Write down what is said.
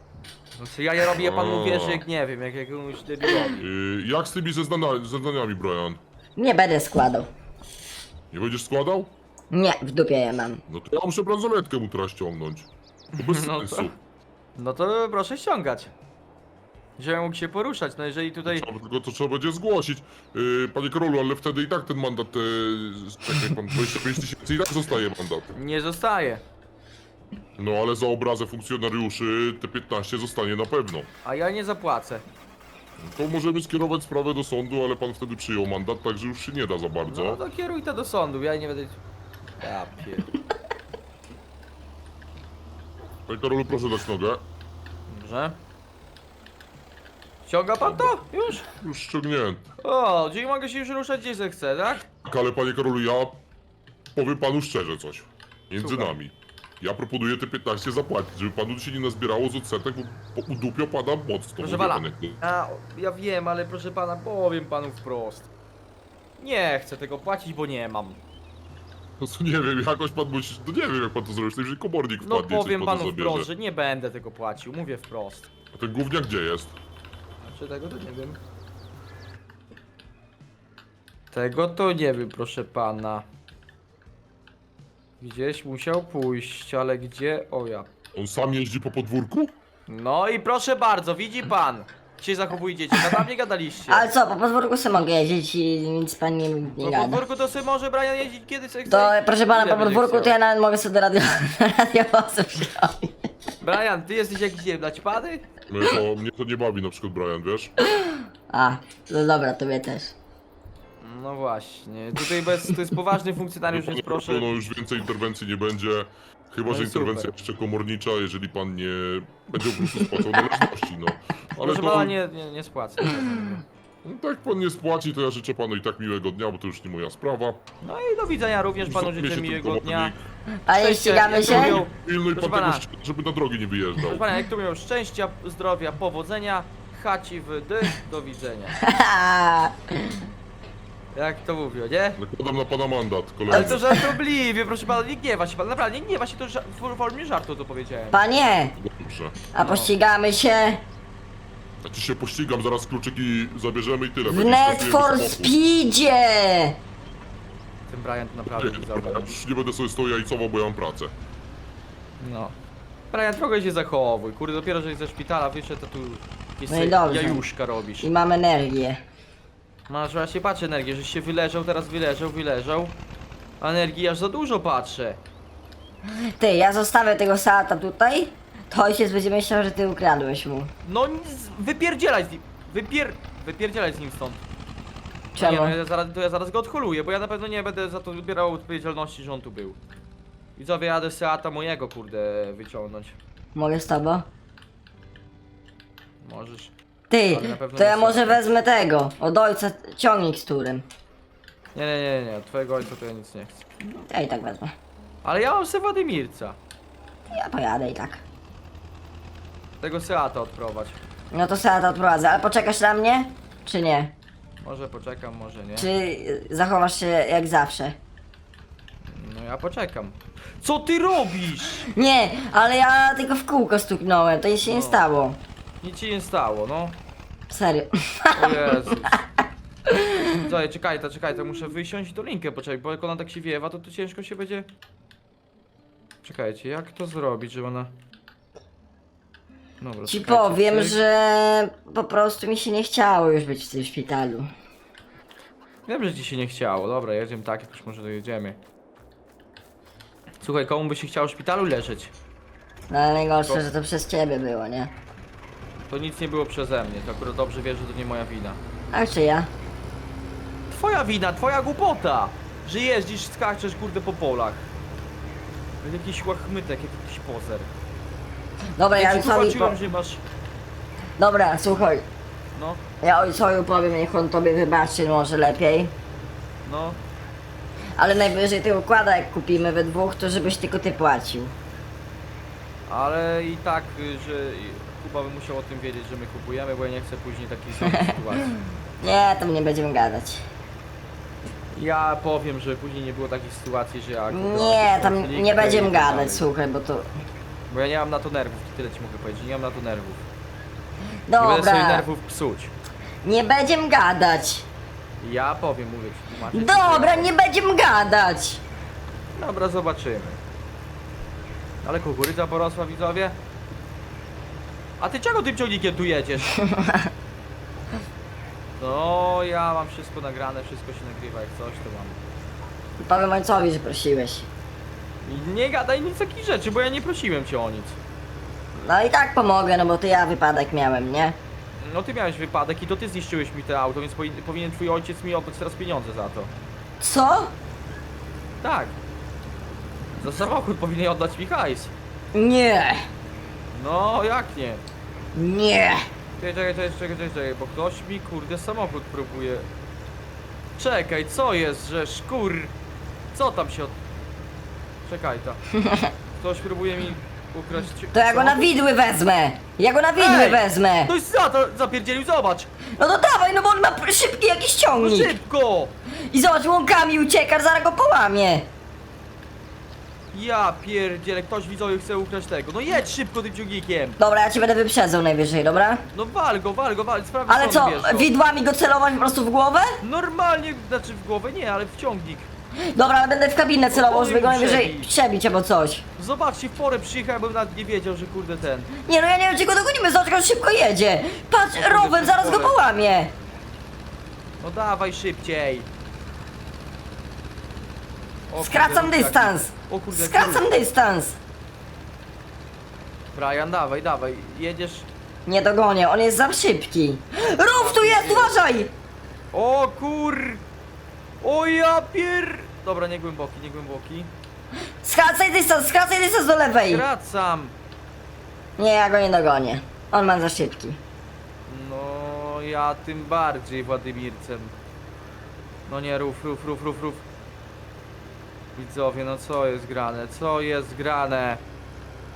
Znaczy ja je robię, pan mu O. wierzy, jak nie wiem, jak jakiemuś debilowi. Yy, jak z tymi zeznaniami, zeznaniami, Brian? Nie będę składał. Nie będziesz składał? Nie, w dupie je mam. No to ja muszę bransoletkę mu teraz ściągnąć. To bez No sensu. to- No to proszę ściągać. Żebym mógł się poruszać, no jeżeli tutaj... Trzeba, tylko to trzeba będzie zgłosić. Yy, panie Karolu, ale wtedy i tak ten mandat, e, czekaj pan, 25 tysięcy i tak zostaje mandat. Nie zostaje. No ale za obrazę funkcjonariuszy te 15 zostanie na pewno. A ja nie zapłacę. To możemy skierować sprawę do sądu, ale pan wtedy przyjął mandat, także już się nie da za bardzo. No to kieruj to do sądu, ja nie będę... Ja pier... Panie Karolu, proszę dać nogę. Dobrze. Ściąga pan to? Już? Już ściągnięty. O, czyli mogę się już ruszać gdzie zechcę, tak? Tak, ale panie Karolu, ja powiem panu szczerze coś. Między Słucham. nami. Ja proponuję te 15 zapłacić, żeby panu się nie nazbierało z odsetek, bo po- udupia pada mocno. Proszę pana. A, ja wiem, ale proszę pana, powiem panu wprost. Nie chcę tego płacić, bo nie mam. No to nie wiem, jakoś pan musi, no nie wiem jak pan to zrobisz, najwyżej komornik No wpadnie i coś powiem panu panu zabierze. wprost, że nie będę tego płacił, mówię wprost. A ten gówniak gdzie jest? Znaczy tego to nie wiem. Tego to nie wiem, proszę pana. Gdzieś musiał pójść, ale gdzie? O ja. On sam jeździ po podwórku? No i proszę bardzo, widzi pan. Się zachowujecie, na mnie gadaliście. Ale co, po podwórku sobie mogę jeździć i nic pan nie, nie Po gada. podwórku to sobie może Brian jeździć kiedy chce. To i proszę pana, ile po będzie podwórku to ja nawet mogę sobie do radio, radiowozów wsiąść. Brian, ty jesteś jakiś, nie wiem, naćpany? Mnie to, mnie to nie bawi na przykład Brian, wiesz? A, no dobra, tobie też. No właśnie, tutaj bez, to jest poważny funkcjonariusz, więc proszę. No już więcej interwencji nie będzie. Chyba, No że interwencja super. jeszcze komornicza, jeżeli pan nie będzie po prostu spłacał należności, no. Ale Proszę to, pana, nie, nie, nie spłacę. no, tak pan nie spłaci, to ja życzę panu i tak miłego dnia, bo to już nie moja sprawa. No i do widzenia również panu życzę się miłego tylko dnia. komornik. A nie Cześć, ścigamy jak się? Pilnuj Proszę pana. żeby na drogi nie wyjeżdżał. Proszę pana, jak tu mówią szczęścia, zdrowia, powodzenia, chaci w dy, do widzenia. Ha! Jak to mówią, nie? Nakładam na pana mandat, Ale to żartobliwie, proszę pana, nie gniewa się pan, naprawdę, nie gniewa się, to ża- w formie żartu to powiedziałem. Panie, Dobrze. a pościgamy się Ja ci się pościgam, zaraz kluczyki zabierzemy i tyle. w Będziesz for samochód. Speedzie! Ten Brian to naprawdę Nie, nie dobra, zabrał. już nie będę sobie stał jajcował, bo ja mam pracę. No. Brian, trochę się zachowuj, kurde, dopiero że ze szpitala wyszedł, to tu No i dobrze. jajuszka robisz. I mam energię. Masz właśnie patrzę energię, żeś się wyleżał, teraz wyleżał, wyleżał. A Energii aż za dużo patrzę. Ty, ja zostawię tego Seata tutaj, to ojciec będzie myślał, że ty ukradłeś mu. No nic, wypierdzielaj z nim. Wypier... Wypierdzielaj z nim stąd. Nie, Czemu? no ja zaraz, to ja zaraz go odholuję, bo ja na pewno nie będę za to wybierał odpowiedzialności, że on tu był. Widzowie, jadę Seata mojego, kurde, wyciągnąć. Mogę z tobą? Możesz. Ty, Ale na pewno to ja może Seata. wezmę tego, od ojca ciągnik z turem. Nie, nie, nie, nie, twojego ojca to ja nic nie chcę. Ja i tak wezmę. Ale ja mam se Władimirca. Ja pojadę i tak. Tego Seata odprowadź. No to to odprowadzę, ale poczekasz na mnie? Czy nie? Może poczekam, może nie. Czy zachowasz się jak zawsze? No ja poczekam. Co ty robisz? Nie, ale ja tylko w kółko stuknąłem, to nic się nie No. stało. Nic ci nie stało, no. Serio. O Jezus. Czekaj, czekaj, to czekaj, to muszę wysiąść do linkę, poczekaj, bo jak ona tak się wiewa, to, to ciężko się będzie... Czekajcie, jak to zrobić, żeby ona... Dobra, Ci czekajcie, powiem, cyk. że po prostu mi się nie chciało już być w tym szpitalu. Wiem, że ci się nie chciało, dobra, jedziemy tak, jak już może dojedziemy. Słuchaj, komu by się chciało w szpitalu leżeć? No ale najgorsze, że to przez ciebie było, nie? To nic nie było przeze mnie, to akurat dobrze wiesz, że to nie moja wina. A czy ja? Twoja wina, twoja głupota! Że jeździsz, skaczesz kurde po polach. Jak jakiś łachmytek, jak jakiś pozer. Dobra, ja Ja ci ojcowi po... że masz... Dobra, słuchaj. No, Ja ojcowi powiem, niech on tobie wybaczy może lepiej. no. Ale najwyżej tego układa jak kupimy we dwóch, to żebyś tylko ty płacił. Ale i tak, y, że Kuba by musiał o tym wiedzieć, że my kupujemy, bo ja nie chcę później takiej samej sytuacji. Nie, tam nie będziemy gadać. Ja powiem, że później nie było takiej sytuacji, że ja... Nie, jakieś tam konflikty nie będziemy tak dalej. gadać, słuchaj, bo to... Bo ja nie mam na to nerwów, tyle ci mogę powiedzieć, nie mam na to nerwów. Nie będę sobie Dobra, nerwów psuć. nie będziemy gadać. Ja powiem, mówię ci, tłumaczę ci, Dobra, nie będziemy gadać. Dobra, zobaczymy. Ale kukurydza porosła, widzowie? A ty czego tym ciągnikiem tu jedziesz? No, ja mam wszystko nagrane, wszystko się nagrywa, jak coś to mam. Powiem ojcowi, że prosiłeś. Nie gadaj nic takich rzeczy, bo ja nie prosiłem cię o nic. No i tak pomogę, no bo to ja wypadek miałem, nie? No ty miałeś wypadek i to ty zniszczyłeś mi te auto, więc powi- powinien twój ojciec mi oddać teraz pieniądze za to. Co? Tak. Za samochód powinien oddać mi hajs. Nie, No, jak nie? nie. Czekaj, czekaj, czekaj, czekaj, czekaj, czekaj, bo ktoś mi kurde samochód próbuje. Czekaj, co jest, że szkur? Co tam się od... Czekaj, ta. Ktoś próbuje mi ukraść... To ja go na widły wezmę. Ja go na widły Ej! wezmę. Ktoś za to zapierdzielił, zobacz! No to dawaj, no bo on ma szybki jakiś No ciągnik. szybko! I zobacz, łąkami ucieka, zaraz go połamie. Ja pierdzielę, ktoś widzowie chce ukraść tego. No jedź szybko tym ciągnikiem! Dobra, ja cię będę wyprzedzał najwyżej, dobra? No wal go, wal go, wal, sprawdź Ale co, widłami go celować po prostu w głowę? Normalnie, znaczy w głowę nie, ale w ciągnik. Dobra, ale będę w kabinę celował, żeby go najwyżej przebić. albo coś. Zobaczcie, w porę przyjechałem, bym nawet nie wiedział, że kurde ten. Nie no, ja nie wiem, czy go dogonimy, zobacz, jak on szybko jedzie. Patrz, rower zaraz go połamie. No dawaj szybciej. O Skracam jaki- dystans. O kurde, Skracam kurde. dystans. Brian, dawaj, dawaj, jedziesz. Nie dogonię, on jest za szybki. Rów tu jest, uważaj! O kur... O ja pier... Dobra, nie głęboki, nie głęboki. Skracaj dystans, skracaj dystans do lewej. Wracam. Nie, ja go nie dogonię. On ma za szybki. No, ja tym bardziej Władimircem. No nie, rów, rów, rów, rów, rów. Widzowie, no co jest grane, co jest grane?